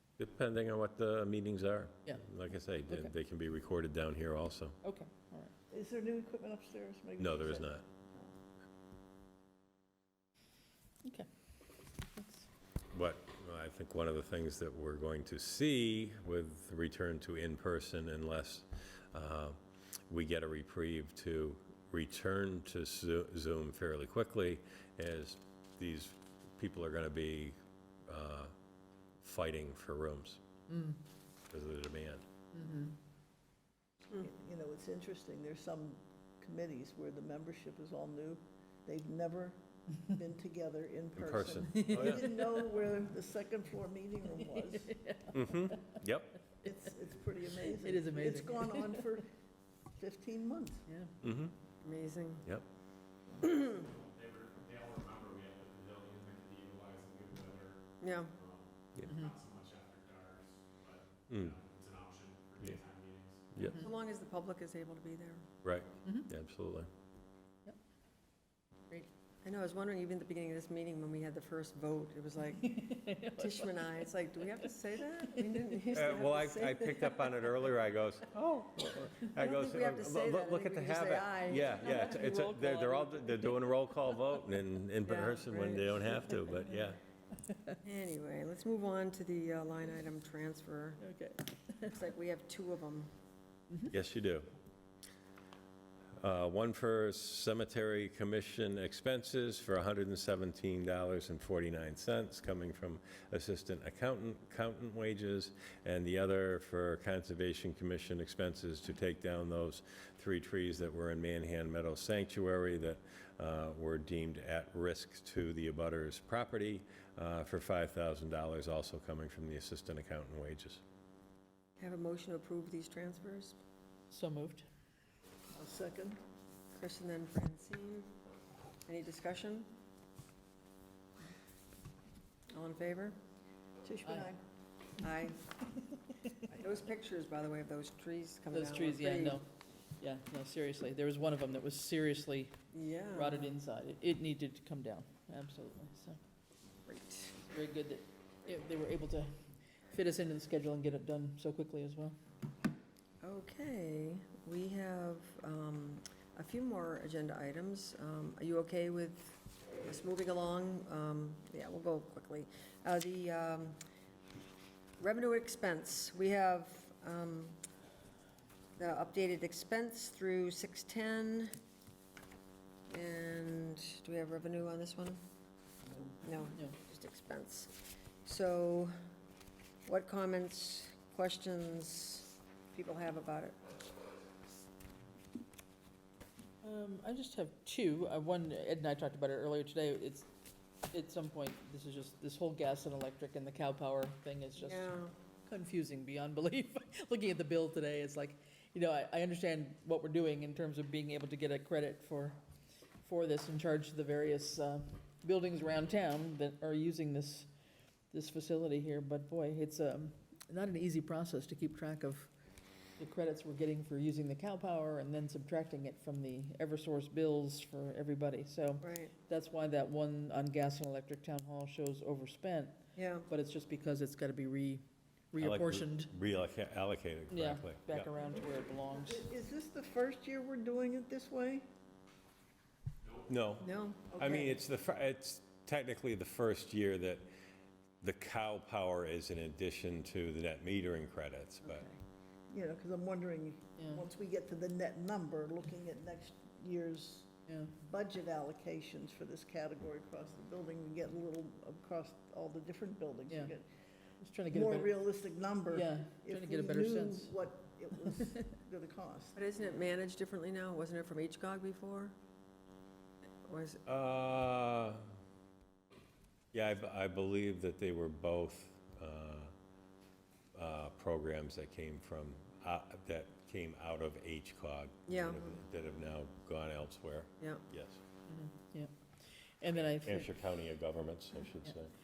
Depending on what the meetings are. Yeah. Like I say, Okay. they- they can be recorded down here also. Okay, all right. Is there new equipment upstairs? Maybe No, we there is should- not. Okay. That's- But I think one of the things that we're going to see with the return to in-person unless uh, we get a reprieve to return to Zo- Zoom fairly quickly is these people are going to be uh, fighting for rooms Mm-hmm, because of the demand. Mm. You know, it's interesting, there's some committees where the membership is all new. They've never been together in In person. person. Oh, They yeah. didn't know where the second floor meeting room was. Mm-hmm. Yep. It's, it's pretty amazing. It is It's amazing. gone on for 15 months. Yeah, Mm-hmm. Amazing. They were, Yep. they all remember we had the pavilion that could utilize in good weather, Yeah, um, Yeah. mm-hmm. not so much after dark, but Mm. you know, it's an option for daytime meetings. Yep. Mm-hmm. as long as the public is able to be there. Right. Absolutely. great. I know, I was wondering even at the beginning of this meeting, when we had the first vote, it was like Tishman and I, it's like, do we have to say that? We didn't used to Uh, have Well, I, to say I that. picked up on it earlier, I goes, oh, I don't goes, think we have to "Look- say that. I look- look at think the we can just say habit. aye. Yeah, yeah, it's- it's, a- Roll they're, call. they're all, they're doing a roll call vote in, in Yeah, person when they right. don't have to, but yeah. Anyway, let's move on to the uh, line item transfer. Okay. Looks like we have two of them. Yes, you do. Uh, One for cemetery commission expenses for $117.49, coming from assistant accountant, accountant wages, and the other for conservation commission expenses to take down those three trees that were in Manhan Meadow Sanctuary that uh, were deemed at risk to the abutters' property uh, for $5,000, also coming from the assistant accountant wages. Have a motion to approve these transfers. So moved. A second, Chris and then Francine. Any discussion? All in favor? Tishman, Aye. I, Aye. Those pictures, by the way, of those trees coming down. Those were trees, yeah, pretty- no, yeah, no, seriously. There was one of them that was seriously Oh. Yeah. rotted inside. It- It needed to come down, absolutely, so. Great. it's Very good that it- they were able to fit us into the schedule and get it done so quickly as well. Okay, we have um, a few more agenda items. Um, Are you okay with us moving along? Um, Yeah, we'll go quickly. Uh, The um, revenue expense, we have um, the updated expense through 610. And do we have revenue on this one? No, No. just expense. So what comments, questions people have about it? Um, I just have two. Uh, One, Ed and I talked about it earlier today. It's, at some point, this is just, this whole gas and electric and the cow power thing is just Yeah, confusing beyond belief. Looking at the bill today, it's like, you know, I, I understand what we're doing in terms of being able to get a credit for, for this and charge the various, uh, buildings around town that are using this, this facility here, but boy, it's, um, not an easy process to keep track of the credits we're getting for using the cow power and then subtracting it from the Eversource bills for everybody. So right, that's why that one on gas and electric town hall shows overspent, yeah. but it's just because it's gotta be re, I like re- reapportioned. Reallocated Yeah, correctly. back around to where it belongs. I- is this the first year we're doing it this way? No. No, I mean, Okay. it's the, fir- it's technically the first year that the cow power is in addition to the net metering credits, but You know, because I'm wondering, Yeah. once we get to the net number, looking at next year's Yeah, budget allocations for this category across the building, we get a little across all the different buildings. we Yeah. get just trying to get a More better, realistic number. yeah, trying to get a better If we sense. knew what it was going to cost. but isn't it managed differently now? Wasn't it from HGOG before? Was, Uh, Yeah, I b- I, believe that they were both uh, uh, programs that came from, uh, that came out of HCOG. that Yeah. have- That have now gone elsewhere, yeah, yes. Mm-hmm. Yeah, and then I, think- Hampshire County of Governments, I should say.